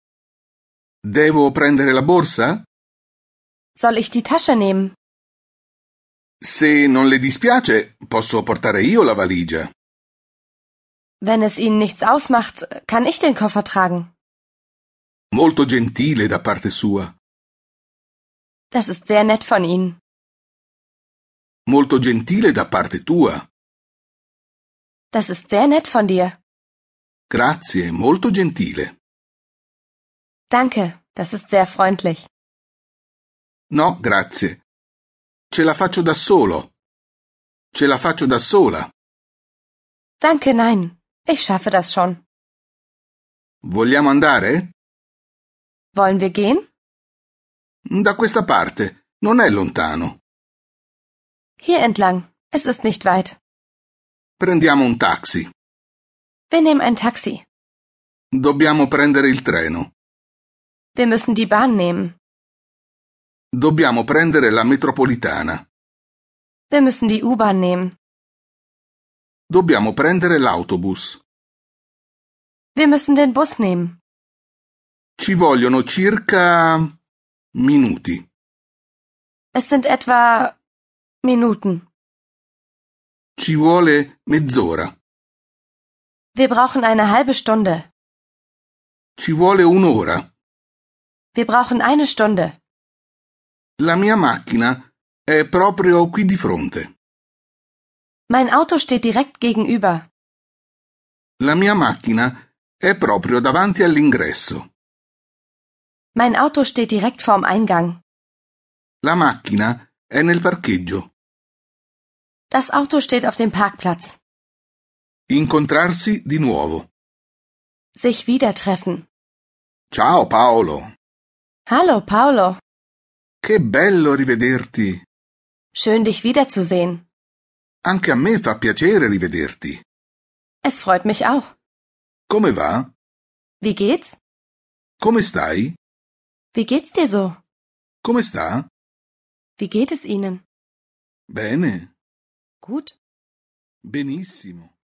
Devo prendere la borsa? Soll ich die Tasche nehmen? Se non le dispiace, posso portare io la valigia. Wenn es Ihnen nichts ausmacht, kann ich den Koffer tragen. Molto gentile da parte sua. Das ist sehr nett von Ihnen. Molto gentile da parte tua. Das ist sehr nett von dir. Grazie, molto gentile. Danke, das ist sehr freundlich. No, grazie. Ce la faccio da solo. Ce la faccio da sola. Danke, nein. Ich schaffe das schon. Vogliamo andare? Wollen wir gehen? Da questa parte. Non è lontano. Hier entlang. Es ist nicht weit. Prendiamo un taxi. Wir nehmen ein Taxi. Dobbiamo prendere il treno. Wir müssen die Bahn nehmen. Dobbiamo prendere la metropolitana. Wir müssen die U-Bahn nehmen. Dobbiamo prendere l'autobus. Wir müssen den Bus nehmen. Ci vogliono circa minuti. Es sind etwa Minuten. Ci vuole mezz'ora. Wir brauchen eine halbe Stunde. Ci vuole un'ora. Wir brauchen eine Stunde. La mia macchina è proprio qui di fronte. Mein Auto steht direkt gegenüber. La mia macchina è proprio davanti all'ingresso. Mein Auto steht direkt vorm Eingang. La macchina è nel parcheggio. Das Auto steht auf dem Parkplatz. Incontrarsi di nuovo. Sich wieder treffen. Ciao Paolo. Hallo, Paolo. Che bello rivederti. Schön, dich wiederzusehen. Anche a me fa piacere rivederti. Es freut mich auch. Come va? Wie geht's? Come stai? Wie geht's dir so? Come sta? Wie geht es Ihnen? Bene. Gut. Benissimo.